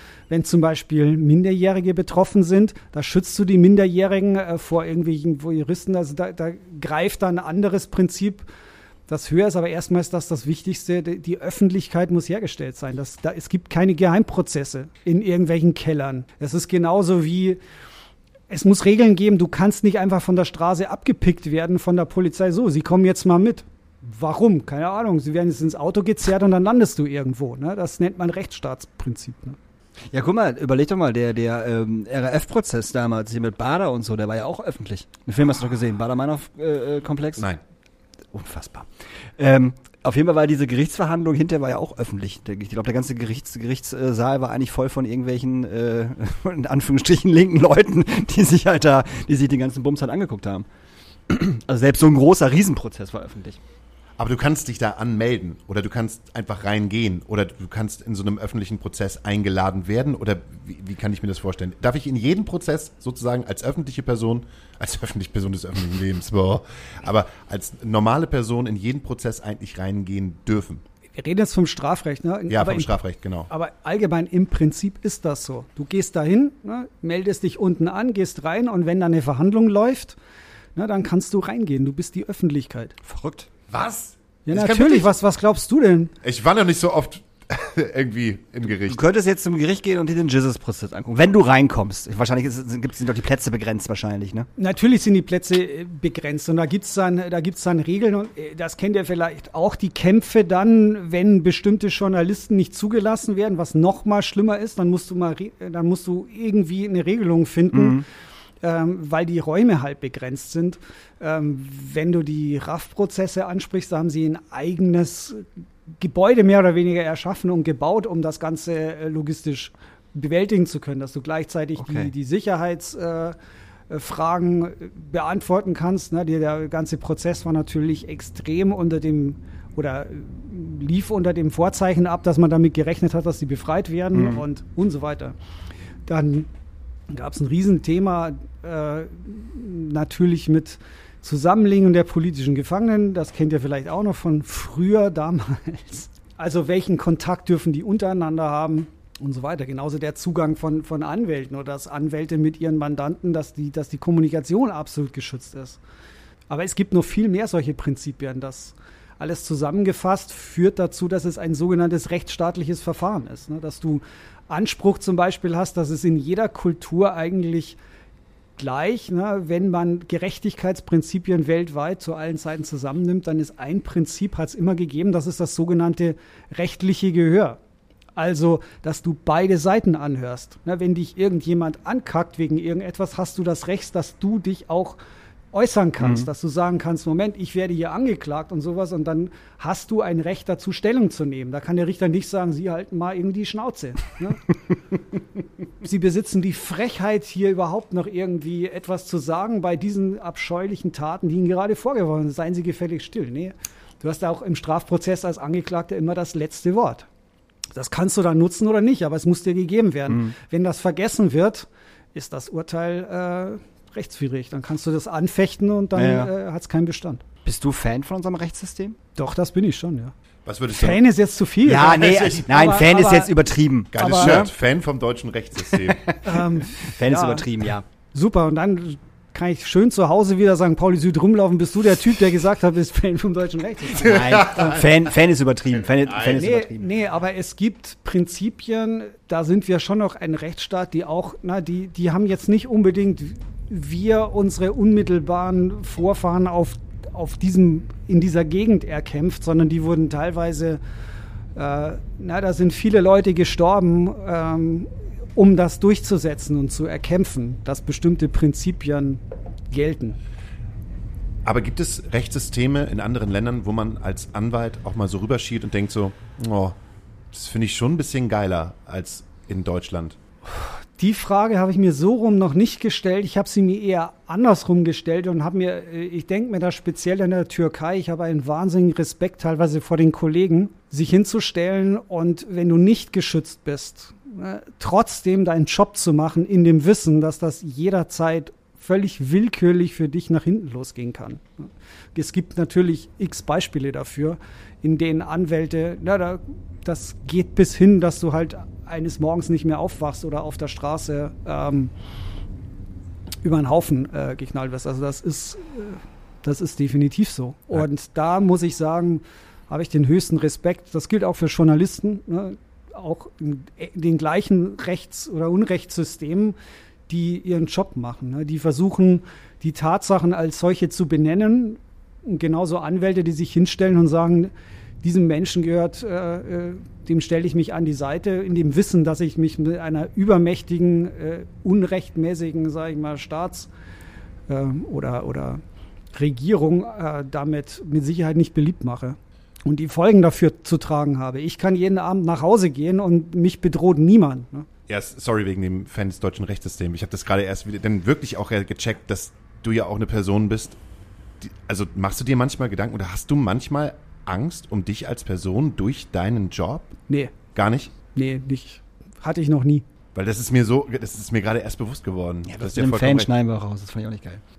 Wenn zum Beispiel Minderjährige betroffen sind, da schützt du die Minderjährigen äh, vor irgendwelchen Voyeuristen. Also da, da greift dann ein anderes Prinzip, das höher ist. Aber erstmal ist das das Wichtigste. Die, die Öffentlichkeit muss hergestellt sein. Das, da, es gibt keine Geheimprozesse in irgendwelchen Kellern. Es ist genauso wie es muss Regeln geben, du kannst nicht einfach von der Straße abgepickt werden von der Polizei. So, sie kommen jetzt mal mit. Warum? Keine Ahnung. Sie werden jetzt ins Auto gezerrt und dann landest du irgendwo. Ne? Das nennt man Rechtsstaatsprinzip. Ne? Ja, guck mal, überleg doch mal, der, der ähm, RAF-Prozess damals hier mit Bader und so, der war ja auch öffentlich. Den Film hast du doch gesehen, Bader-Meinhof-Komplex? Nein. Unfassbar. Ähm, auf jeden Fall war diese Gerichtsverhandlung hinterher war ja auch öffentlich. Ich glaube, der ganze Gerichts, Gerichtssaal war eigentlich voll von irgendwelchen, äh, in Anführungsstrichen, linken Leuten, die sich halt da, die sich den ganzen Bums halt angeguckt haben. Also selbst so ein großer Riesenprozess war öffentlich. Aber du kannst dich da anmelden oder du kannst einfach reingehen oder du kannst in so einem öffentlichen Prozess eingeladen werden oder wie, wie kann ich mir das vorstellen? Darf ich in jeden Prozess sozusagen als öffentliche Person, als öffentliche Person des öffentlichen Lebens, boah, aber als normale Person in jeden Prozess eigentlich reingehen dürfen? Wir reden jetzt vom Strafrecht. Ne? Ja, aber vom Strafrecht, genau. Aber allgemein im Prinzip ist das so. Du gehst dahin, ne, meldest dich unten an, gehst rein und wenn da eine Verhandlung läuft, ne, dann kannst du reingehen. Du bist die Öffentlichkeit. Verrückt. Was? Ja, Ich natürlich. Was, was glaubst du denn? Ich war noch nicht so oft irgendwie im Du Gericht. könntest jetzt zum Gericht gehen und dir den Jesus-Prozess angucken, wenn du reinkommst. Wahrscheinlich gibt es doch die Plätze begrenzt wahrscheinlich, ne? Natürlich sind die Plätze äh, begrenzt und da gibt's dann, da gibt's dann Regeln und äh, das kennt ihr vielleicht auch, die Kämpfe dann, wenn bestimmte Journalisten nicht zugelassen werden, was noch mal schlimmer ist, dann musst du mal, re- äh, dann musst du irgendwie eine Regelung finden, ähm, weil die Räume halt begrenzt sind. Ähm, wenn du die RAF-Prozesse ansprichst, da haben sie ein eigenes Gebäude mehr oder weniger erschaffen und gebaut, um das Ganze äh, logistisch bewältigen zu können, dass du gleichzeitig Okay. die, die Sicherheits äh, äh, Fragen beantworten kannst. Ne? Der, ganze Prozess war natürlich extrem unter dem oder äh, lief unter dem Vorzeichen ab, dass man damit gerechnet hat, dass sie befreit werden und und so weiter. Dann gab es ein Riesenthema äh, natürlich mit Zusammenlegung der politischen Gefangenen. Das kennt ihr vielleicht auch noch von früher damals. Also welchen Kontakt dürfen die untereinander haben? und so weiter. Genauso der Zugang von, von Anwälten oder dass Anwälte mit ihren Mandanten, dass die, dass die Kommunikation absolut geschützt ist. Aber es gibt noch viel mehr solche Prinzipien. Das alles zusammengefasst führt dazu, dass es ein sogenanntes rechtsstaatliches Verfahren ist. Ne? Dass du Anspruch zum Beispiel hast, dass es in jeder Kultur eigentlich gleich, ne? wenn man Gerechtigkeitsprinzipien weltweit zu allen Zeiten zusammennimmt, dann ist ein Prinzip, hat es immer gegeben, das ist das sogenannte rechtliche Gehör. Also, dass du beide Seiten anhörst. Ne? Wenn dich irgendjemand ankackt wegen irgendetwas, hast du das Recht, dass du dich auch äußern kannst, Mhm. dass du sagen kannst, Moment, ich werde hier angeklagt und sowas und dann hast du ein Recht dazu, Stellung zu nehmen. Da kann der Richter nicht sagen, Sie halten mal irgendwie die Schnauze. Ne? Sie besitzen die Frechheit, hier überhaupt noch irgendwie etwas zu sagen bei diesen abscheulichen Taten, die Ihnen gerade vorgeworfen sind. Seien Sie gefällig still. Nee, du hast auch im Strafprozess als Angeklagter immer das letzte Wort. Das kannst du dann nutzen oder nicht, aber es muss dir gegeben werden. Wenn das vergessen wird, ist das Urteil äh, rechtswidrig. Dann kannst du das anfechten und dann Ja, ja. äh, hat es keinen Bestand. Bist du Fan von unserem Rechtssystem? Doch, das bin ich schon, ja. Was würdest du Fan ist jetzt zu viel. Ja, nee, Also, nein, aber- Fan ist jetzt übertrieben. Geiles Aber- Shirt, Fan vom deutschen Rechtssystem. Ähm, Fan ist Ja. übertrieben, ja. super, und dann kann ich schön zu Hause wieder St. Pauli Süd rumlaufen. Bist du der Typ, der gesagt hat, bist Fan vom deutschen Rechtssystem? Nein, Fan, Fan ist übertrieben. Fan, Fan ist Nee, übertrieben. nee, aber es gibt Prinzipien, da sind wir schon noch ein Rechtsstaat, die auch, na, die, die haben jetzt nicht unbedingt wir unsere unmittelbaren Vorfahren auf, auf diesem, in dieser Gegend erkämpft, sondern die wurden teilweise, äh, na, da sind viele Leute gestorben, ähm, um das durchzusetzen und zu erkämpfen, dass bestimmte Prinzipien gelten. Aber gibt es Rechtssysteme in anderen Ländern, wo man als Anwalt auch mal so rüberschielt und denkt so, oh, das finde ich schon ein bisschen geiler als in Deutschland? Die Frage habe ich mir so rum noch nicht gestellt. Ich habe sie mir eher andersrum gestellt und habe mir, äh, ich denke mir da speziell in der Türkei, ich habe einen wahnsinnigen Respekt teilweise vor den Kollegen, sich hinzustellen und wenn du nicht geschützt bist, äh, trotzdem deinen Job zu machen, in dem Wissen, dass das jederzeit völlig willkürlich für dich nach hinten losgehen kann. Es gibt natürlich x Beispiele dafür, in denen Anwälte, na, da, das geht bis hin, dass du halt eines Morgens nicht mehr aufwachst oder auf der Straße ähm, über einen Haufen äh, geknallt wirst. Also das ist, äh, das ist definitiv so. Ja. Und da muss ich sagen, habe ich den höchsten Respekt. Das gilt auch für Journalisten, ne? auch in den gleichen Rechts- oder Unrechtssystemen, die ihren Job machen. Ne? Die versuchen, die Tatsachen als solche zu benennen. Und genauso Anwälte, die sich hinstellen und sagen, diesem Menschen gehört, äh, äh, dem stelle ich mich an die Seite, in dem Wissen, dass ich mich mit einer übermächtigen, äh, unrechtmäßigen, sage ich mal, Staats- äh, oder, oder Regierung äh, damit mit Sicherheit nicht beliebt mache. Und die Folgen dafür zu tragen habe. Ich kann jeden Abend nach Hause gehen und mich bedroht niemand. Ne? Ja, sorry wegen dem Fan des deutschen Rechtssystems. Ich habe das gerade erst wieder, dann wirklich auch gecheckt, dass du ja auch eine Person bist. Die, also machst du dir manchmal Gedanken oder hast du manchmal Angst um dich als Person durch deinen Job? Nee, Gar nicht? nee, nicht. Hatte ich noch nie. Weil das ist mir so, das ist mir gerade erst bewusst geworden. Ja, Das ist vollkommen Fan schneiden wir auch raus. Das fand ich auch nicht geil.